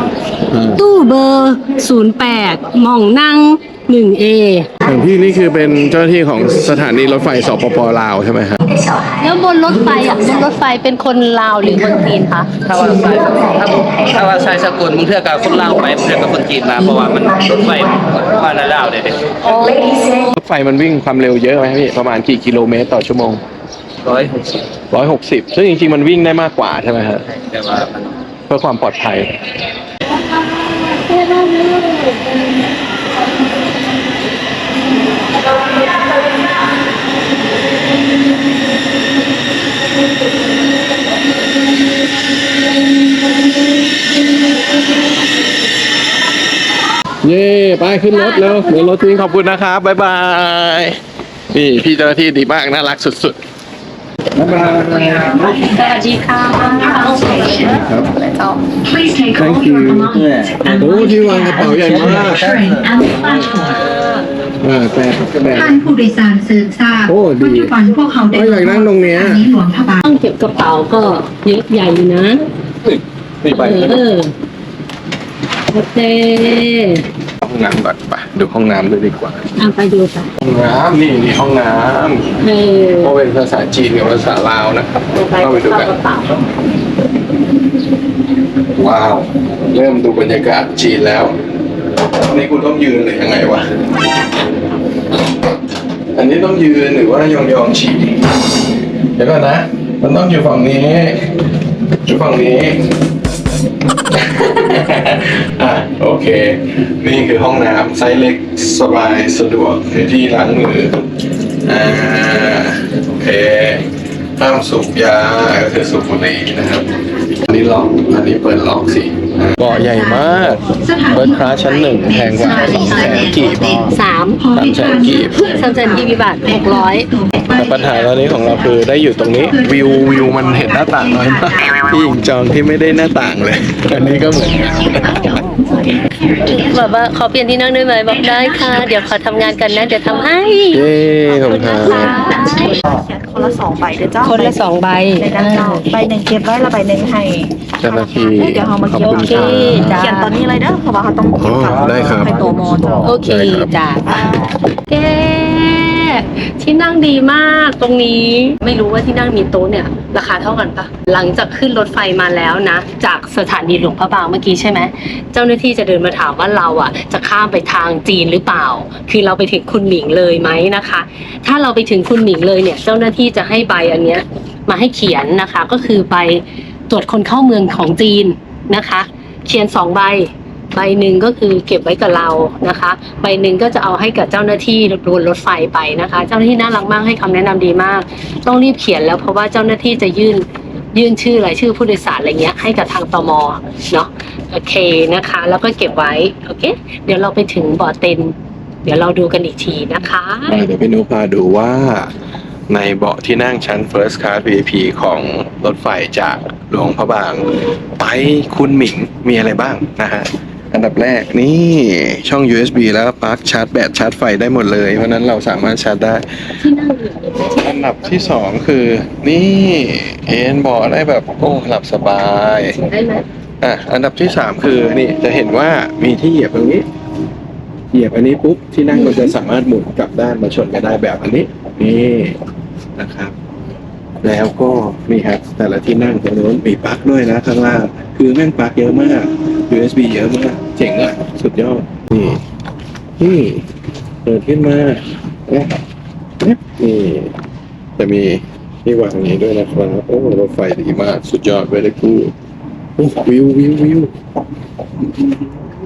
อ่าตู้เบอร์ศูนย์แปดมองนั่งหนึ่งเออย่างพี่นี่คือเป็นเจ้าหน้าที่ของสถานีรถไฟสปปลาวใช่ไหมครับ แล้วบนรถไฟอะบนรถไฟเป็นคนลาวหรือคนจีนคะถ้าว่าสายถ้าถ้าว่าสายสกุลมึงเทื่อกับคนลาวไปมึงเทื่อกับคนจีนมาเพราะว่ามันรถไฟมาในลาวเด็ดรถไฟมันวิ่งความเร็วเยอะไหมพี่ประมาณกี่กิโลเมตรต่อชั่วโมงร้อยหกสิบร้อยหกสิบซึ่งจริงๆมันวิ่งได้มากกว่าใช่ไหมครับแต่ว่ามันเพื่อความปลอดภัย เย่ไปขึ้นรถแล้วเดี๋ยวรถทิ้งขอบคุณนะครับบ๊ายบาย นี่พี่เจ้าหน้าที่ดีมากน่ารักสุดๆบ๊ายบายสวัสดีค่ะครับ Please take Thank all your you. belongings and โอ้ที่วางกระเป๋าใหญ่มาก train and platform. อ่าแต่แต่ท่านผู้โดยสารสืบทราบโอ้ดี ปัจจุบันพวกเขาได้เอ้ยอยากนั่งตรงเนี้ยสถานีหลวงพระบาง ต้องเก็บกระเป๋าก็เยอะใหญ่อยู่นะ นี่ไปเออโอเคห้องน้ำก่อนไปดูห้องน้ำด้วยดีกว่า เอาไปดูไปห้องน้ำนี่นี่ห้องน้เออำก็เป็นภาษาจีนกับภาษาลาวนะครับไปเข้าไปดูเข้ากันกระเป๋าว้าว เริ่มดูบรรยากาศจีนแล้ว นี่คุณต้องยืนหรือยังไงวะ อันนี้ต้องยืนหรือว่ายองยองๆฉี่เดี๋ยวก่อนนะ มันต้องอยู่ฝั่งนี้ อยู่ฝั่งนี้ อะโอเค นี่คือห้องน้ำไซส์เล็กสบายสะดวกมีที่ล้างมืออ่าโอเคห้ามสูบยาก็คือสูบบุหรี่นะครับ อันนี้ล็อกอันนี้เปิดล็อกสิเบาะใหญ่มากเบิร์ดคลาสชั้นหนึ่งแพงกว่าแสนกี่พอสามสามแสนกีบสามแสนกี่บาทหกร้อย แต่ปัญหาตอนนี้ของเราคือได้อยู่ตรงนี้วิววิวมันเห็นหน้าต่างน้อยมากพี่หญิงจองที่ไม่ได้หน้าต่างเลย อันนี้ก็เหมือนกันแบบว่าขอเปลี่ยนที่นั่งได้ไหมบอกได้ค่ะ เดี๋ยวขอทำงานกันนะ เดี๋ยวทำให้เย้ขอบคุณครับคนละสองใบเด้อเจ้าคนละสองใบในด้านนอกใบหนึ่งเก็บไว้และใบหนึ่งให้เจ้าหน้าที่เดี๋ยวเรามาขอบเขียนคุณโอเคครับจ้าเขียนตอนนี้เลยเด้อเพราะว่าเขาต้องอ๋อได้ครับไปตัวมอตัวโอเคได้ครับจ้าแก ที่นั่งดีมากตรงนี้ไม่รู้ว่าที่นั่งมีโต๊ะเนี่ย ราคาเท่ากันปะหลังจากขึ้นรถไฟมาแล้วนะ จากสถานีหลวงพระบางเมื่อกี้ใช่ไหมเจ้าหน้าที่จะเดินมาถามว่าเราอะ จะข้ามไปทางจีนหรือเปล่า คือเราไปถึงคุณหมิงเลยไหมนะคะ ถ้าเราไปถึงคุณหมิงเลยเนี่ย เจ้าหน้าที่จะให้ใบอันเนี้ยมาให้เขียนนะคะ ก็คือใบตรวจคนเข้าเมืองของจีนนะคะ เขียนสองใบ ใบหนึ่งก็คือเก็บไว้กับเรานะคะ ใบหนึ่งก็จะเอาให้กับเจ้าหน้าที่บนรถไฟไปนะคะ เจ้าหน้าที่น่ารักมากให้คำแนะนำดีมาก ต้องรีบเขียนแล้วเพราะว่าเจ้าหน้าที่จะยื่นยื่นชื่อรายชื่อผู้โดยสารอะไรเงี้ยให้กับทางตมเนาะโอเคนะคะ แล้วก็เก็บไว้โอเค เดี๋ยวเราไปถึงบ่อเต็นเดี๋ยวเราดูกันอีกทีนะคะไปเดี๋ยวพี่นุพาดูว่าในเบาะที่นั่งชั้น First Class VIP ของรถไฟจากหลวงพระบาง ไปคุณหมิงมีอะไรบ้างนะฮะ อันดับแรกนี่ช่อง USB แล้วปลั๊กชาร์จแบตชาร์จไฟได้หมดเลย เพราะฉะนั้นเราสามารถชาร์จได้อันดับที่สองคือนี่เอ็นเบาะได้แบบโอ้หลับสบาย ได้ไหมอะอันดับที่สามคือนี่จะเห็นว่ามีที่เหยียบตรงนี้ เหยียบอันนี้ปุ๊บที่นั่งมันจะสามารถหมุนกลับด้านมาชนกันได้แบบอันนี้นี่นะครับ แล้วก็นี่ครับแต่ละที่นั่งตรงนู้นมีปลั๊กด้วยนะข้างล่าง คือแม่งปลั๊กเยอะมาก USB เยอะมาก เจ๋งอะ สุดยอด นี่ นี่เปิดขึ้นมาเอ๊ะเอ๊ะนี่จะมีที่วางอย่างนี้ด้วยนะครับ โอ้รถไฟดีมาก สุดยอดเวลคูโอ้วิววิววิว